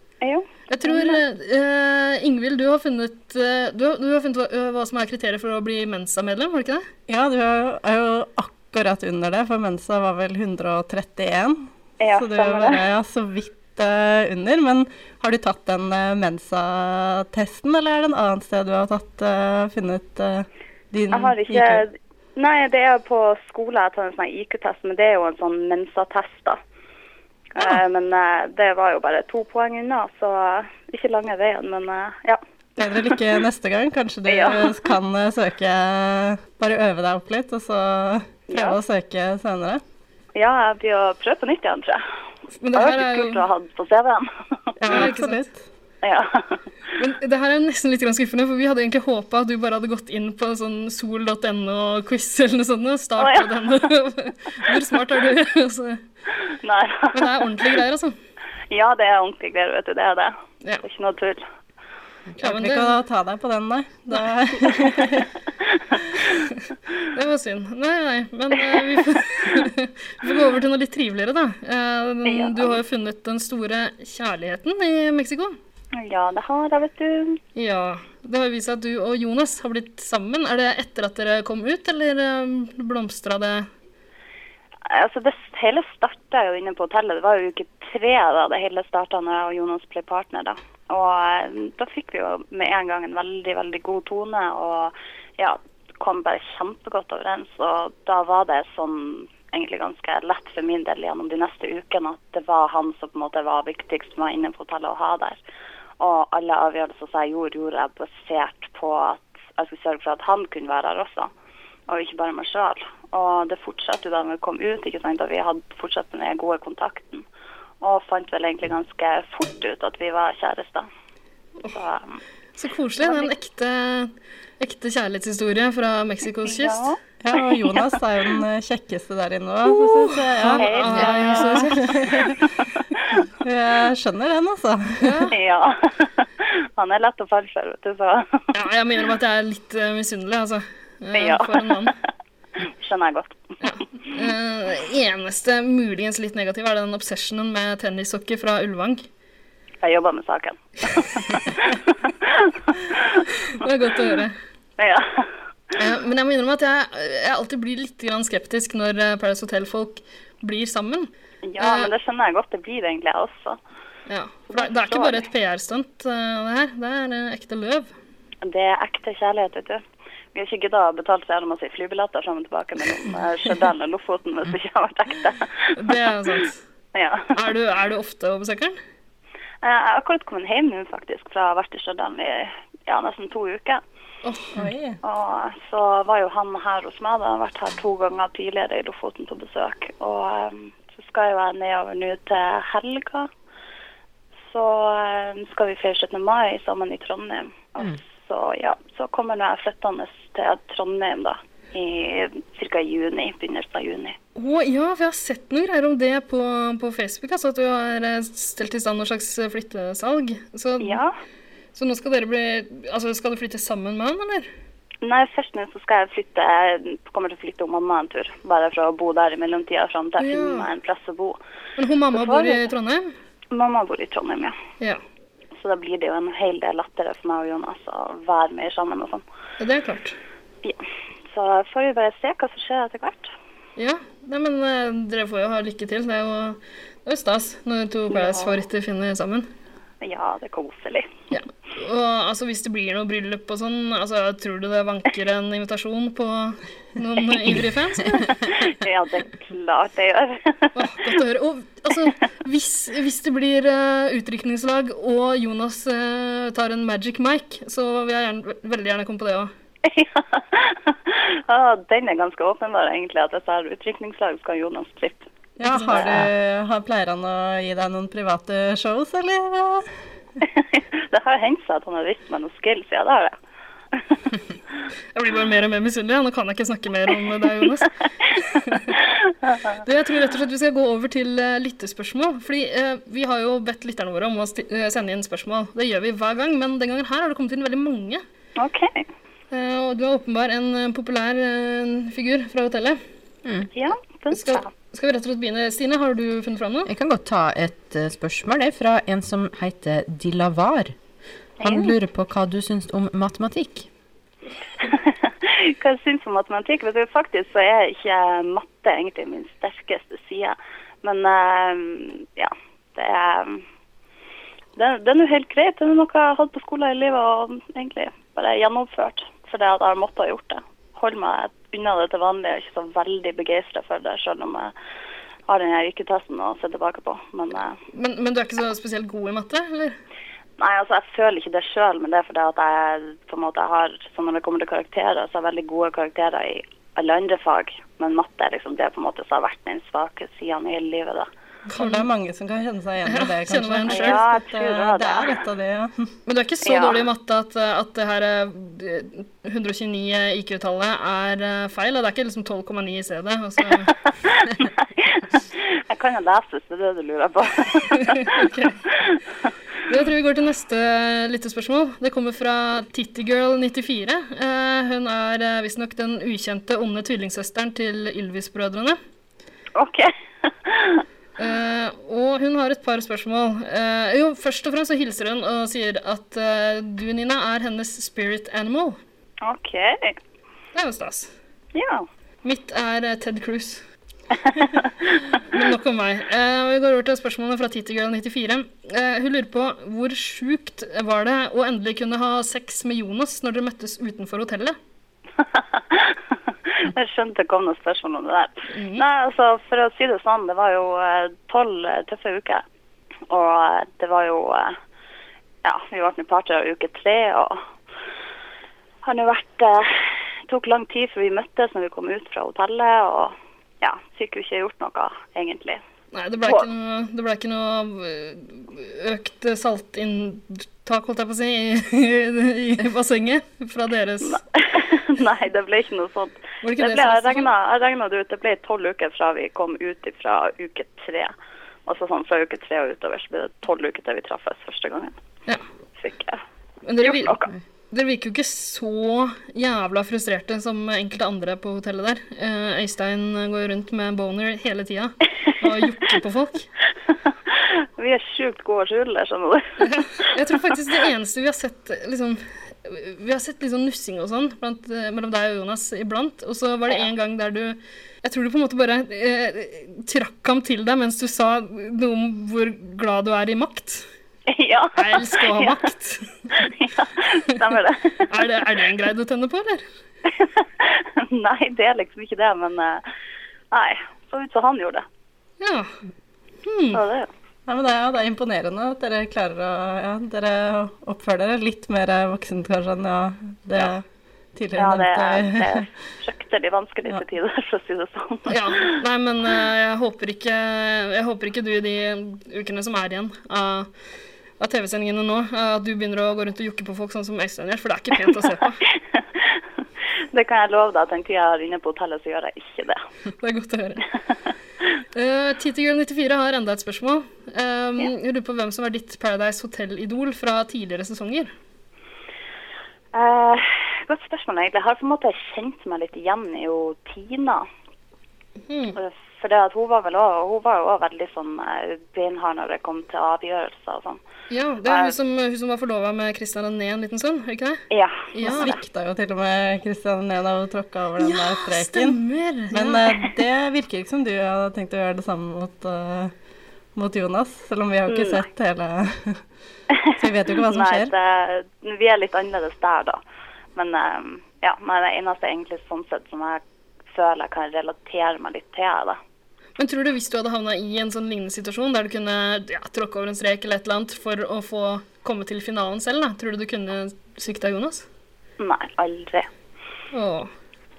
Ja. Jeg tror eh, Ingvild, du har funnet, eh, du har, du har funnet hva, ø, hva som er kriteriet for å bli Mensa-medlem, har du ikke det? Ja, du er jo- er jo akkurat under det, for Mensa var vel 131. Ja, så du stemmer er bare, det. ja, så vidt eh, under. Men har du tatt den eh, Mensa-testen, eller er det en annen sted du har tatt, eh, funnet eh, din Jeg har ikke IQ? Nei, det er på skole jeg tar en sånn IQ-test, men det er jo en sånn Mensa-test, da. Ah. Eh, Men eh, det var jo bare to poeng unna, så eh, ikke lange veien, men eh, ja. Bedre lykke neste gang. Kanskje du Ja. kan eh, søke Bare øve deg opp litt, og så prøve Ja. å søke senere. Ja, jeg blir å prøve på nytt igjen, tror jeg. Men Det det hadde her vært er litt jo- kult å ha hatt på CV-en. Ja, ikke sant? Ja. Men det her er jo nesten litt grann skuffende, for vi hadde egentlig håpa at du bare hadde gått inn på sånn sol.no-quiz eller noe sånt, og starta den. Hvor smart er du? Og så- Nei. Men det er ordentlige greier, altså. Ja, det er ordentlige greier, vet du. Det er det. Det er ikke noe tull. Klarte men vi ikke å det- ta deg på den, nei. Da, Det var synd. Nei, nei, men eh, vi, får, vi får gå over til noe litt triveligere, da. Eh, den- Ja. Du har jo funnet den store kjærligheten i Mexico. Ja, det har jeg, vet du. Ja. Det har jo vist seg at du og Jonas har blitt sammen. Er det etter at dere kom ut, eller blomstra det Altså, det hele starta jo inne på hotellet. Det var jo uke tre da det hele starta når jeg og Jonas ble partner, da. Og eh, da fikk vi jo med en gang en veldig, veldig god tone, og ja, kom bare kjempegodt overens. Og da var det sånn egentlig ganske lett for min del gjennom de neste ukene at det var han som på en måte var viktigst for meg inne på hotellet å ha der. Og alle avgjørelser som jeg gjorde, gjorde jeg basert på at jeg skulle sørge for at han kunne være her også og ikke bare meg sjøl. Og det fortsatte jo da vi kom ut, ikke sant? og vi hadde fortsatt den gode kontakten. og fant vel egentlig ganske fort ut at vi var kjærester. Så, Ah. um, Så koselig. Det er en ekte, ekte kjærlighetshistorie fra Mexicos kyst. Ja. Ja, og Jonas er jo den eh, kjekkeste der inne òg. sånn. Ja, Hei, han er jo så kjekk. Jeg skjønner den, altså. ja. Han er lett å falle for, vet du, så Ja, jeg må innrømme at jeg er litt eh, misunnelig, altså. eh, Ja. For en mann. skjønner jeg godt. Eh, eneste muligens litt negative er den obsessionen med tennissokker fra Ulvang. Jeg jobber med saken. Det er godt å høre. Ja. Eh, Men jeg må innrømme at jeg, jeg alltid blir litt grann skeptisk når eh, Paradise Hotel-folk blir sammen. Ja, Eh, men det skjønner jeg godt. Det blir egentlig jeg også. ja. For det, det er ikke bare et PR-stunt, eh, det her. Det er eh, ekte løv. Det er ekte kjærlighet, vet du. Vi har ikke gidda å betale så jævla masse i flybilletter fram og tilbake mellom eh, Stjørdal og Lofoten hvis det ikke har vært ekte. Det er sant. Ja. Er du, er du ofte og besøker den? Eh, Jeg har akkurat kommet hjem nå, faktisk, fra å ha vært i Stjørdal i ja, nesten to uker. Og så var jo han her hos meg. da. Han har vært her to ganger tidligere i Lofoten på besøk. Og eh, så skal jo jeg nedover nå til helga. Så eh, skal vi feire 17. mai sammen i Trondheim. Så ja, så kommer nå jeg flyttende til Trondheim da, i ca. juni, begynnelsen av juni. Å ja, for jeg har sett noen greier om det på, på Facebook. Altså at du har eh, stelt i stand noe slags eh, flyttesalg. Så, Ja. så nå skal dere bli Altså, skal du flytte sammen med han, eller? Nei, først nå så skal jeg flytte, jeg kommer til å flytte om mamma en tur, bare for å bo der i mellomtida fram til jeg Ja. finner meg en plass å bo. Men hun mamma Så får bor i vi- Trondheim? Mamma bor i Trondheim, ja. Ja. Så da blir det jo en hel del lettere for meg og Jonas å være mer sammen og sånn. Ja, Det er klart. Så får vi bare se hva som skjer etter hvert. Ja, nei, men eh, dere får jo ha lykke til. Det er jo, det er jo stas når to Paradise-favoritter finner sammen. Ja, det er koselig. Og altså, hvis det blir noe bryllup og sånn, altså, tror du det vanker en invitasjon på noen ivrige fans? ja, det er klart det gjør. Godt å høre. Og altså, hvis, hvis det blir eh, utrykningslag og Jonas eh, tar en magic mic, så vil jeg gjerne, veldig gjerne komme på det òg. Ja, den er ganske åpenbar egentlig, at disse her utrykningslag skal Jonas slippe. Ja, har du, har, pleier han å gi deg noen private shows, eller? Det har jo hendt seg at han har vist meg noen skills, ja det har det. Jeg blir bare mer og mer misunnelig. ja. Nå kan jeg ikke snakke mer om deg, Jonas. Du, jeg tror rett og slett vi skal gå over til eh, lyttespørsmål. Fordi eh, vi har jo bedt lytterne våre om å sti eh, sende inn spørsmål. Det gjør vi hver gang, men den gangen her har det kommet inn veldig mange. Ok. Eh, og du er åpenbar en eh, populær eh, figur fra hotellet. Ja, skal, skal vi rett og slett begynne? Stine, har du funnet fram noe? Jeg kan godt ta et eh, spørsmål det er fra en som heter Dilavar. Han Hei. lurer på hva du syns om matematikk. Hva jeg syns om matematikk? Vet du, faktisk så er ikke matte egentlig min sterkeste side. Men eh, ja, det er det, det er nå helt greit. Det er noe jeg har hatt på skolen i livet og egentlig bare gjennomført. Fordi at jeg har måttet ha gjort det. Holder meg unna det til vanlig. Jeg er ikke så veldig begeistra for det, selv om jeg har den her IQ-testen å se tilbake på. Men eh, Men, men du er ikke så spesielt god i matte, eller? Nei, altså jeg føler ikke det sjøl, men det er fordi at jeg på en måte har så Når det kommer til karakterer, så har jeg veldig gode karakterer i alle andre fag. Men matte er liksom det på en måte som har vært min svake side i hele livet, da. Jeg tror det er mange som kan kjenne seg igjen i det, Ja, kanskje. kjenner meg igjen selv. Ja, Ja, jeg tror jeg det er et av det, ja. Men du er ikke så Ja. dårlig i matte at, eh, at det her eh, 129 IQ-tallet er eh, feil? Og det er ikke liksom 12,9 i altså. stedet? og så- Jeg kan jo lese, så det er det du lurer på. Du, Jeg tror vi går til neste lyttespørsmål. Det kommer fra Tittygirl94. Eh, Hun er eh, visstnok den ukjente onde tvillingsøsteren til Ylvis-brødrene. Eh, Ok. og hun har et par spørsmål. Eh, jo, først og fremst så hilser hun og sier at eh, du, Nina, er hennes spirit animal. OK. Det er jo stas. Ja. Mitt er eh, Ted Cruz. Men nok om meg. Eh, vi går over til spørsmålet fra Tittygirl94. Eh, hun lurer på hvor sjukt var det å endelig kunne ha sex med Jonas når dere møttes utenfor hotellet? Jeg skjønte det kom noen spørsmål om det der. Nei, altså for å si det sånn, det var jo tolv eh, tøffe uker. Og eh, det var jo eh, Ja, vi ble nå parter av uke tre, og har nå vært eh, Tok lang tid før vi møttes når vi kom ut fra hotellet, og ja, fikk jo ikke gjort noe, egentlig. Nei, det ble ikke noe, det ble ikke noe ø- økt saltinntak, holdt jeg på å si, i, i, i bassenget fra deres Nei, det ble ikke noe sånt. Var det Det ikke det, ble, jeg som- regnet- jeg regna det ut. Det ble tolv uker fra vi kom ut fra uke tre. Altså sånn fra uke tre og utover så ble det tolv uker til vi traffes første gangen. Men dere, vir- dere virker jo ikke så jævla frustrerte som enkelte andre på hotellet der. Eh, Øystein går rundt med boner hele tida og jokker på folk. Vi er sjukt gode skjuler, skjønner du. Jeg tror faktisk det eneste vi har sett liksom, Vi har sett litt sånn nussing og sånn blant, eh, mellom deg og Jonas iblant. Og så var det en gang der du Jeg tror du på en måte bare eh, trakk ham til deg mens du sa noe om hvor glad du er i makt. Ja. Jeg elsker å ha Ja. makt. Stemmer det. Er det, er det en greie du tenner på, eller? Nei, det er liksom ikke det, men eh, nei. Så ut som han gjorde det. Ja. Mm. Så det. Nei, men det, er, det er imponerende at dere klarer å ja, Dere oppfører dere litt mer voksent kanskje enn ja, det tidligere Ja, det er, det nevnte. er fryktelig vanskelig til tider, for å si det sånn. Ja, nei, men eh, jeg, håper ikke, jeg håper ikke du i de ukene som er igjen av, av TV-sendingene nå, eh, at du begynner å gå rundt og jokke på folk sånn som Øystein gjør, for det er ikke pent å se på. Det kan jeg love deg. at Den tida jeg er inne på hotellet, så gjør jeg ikke det. Det er godt å høre. Uh, 94 har enda et spørsmål. Um, Jeg lurer på hvem som er ditt Paradise Hotel-idol fra tidligere sesonger. Eh, godt spørsmål, egentlig. Jeg har på en måte kjent meg litt igjen i jo Tina. Mhm. Eh, For det at hun var vel også, hun var jo også veldig sånn eh, beinhard når det kom til avgjørelser og sånn. Ja, det er hun som, hun som var forlova med Christian René en liten stund, er det ikke det? Ja. Nå svikta jo til og med Kristian Neda og tråkka over den der streken. stemmer. Men Ja. eh, det virker ikke som du hadde tenkt å gjøre det samme mot, eh, mot Jonas, selv om vi har jo ikke Nei. sett hele Så vi vet jo ikke hva som Nei, skjer. Det, vi er litt annerledes der, da. Men eh, ja, nei, det eneste egentlig sånn sett som jeg føler jeg kan relatere meg litt til, er det. Men tror du hvis du hadde havna i en sånn lignende situasjon, der du kunne ja, tråkke over en strek eller et eller annet for å få komme til finalen selv, da, tror du du kunne svikta Jonas? Nei, aldri. Åh.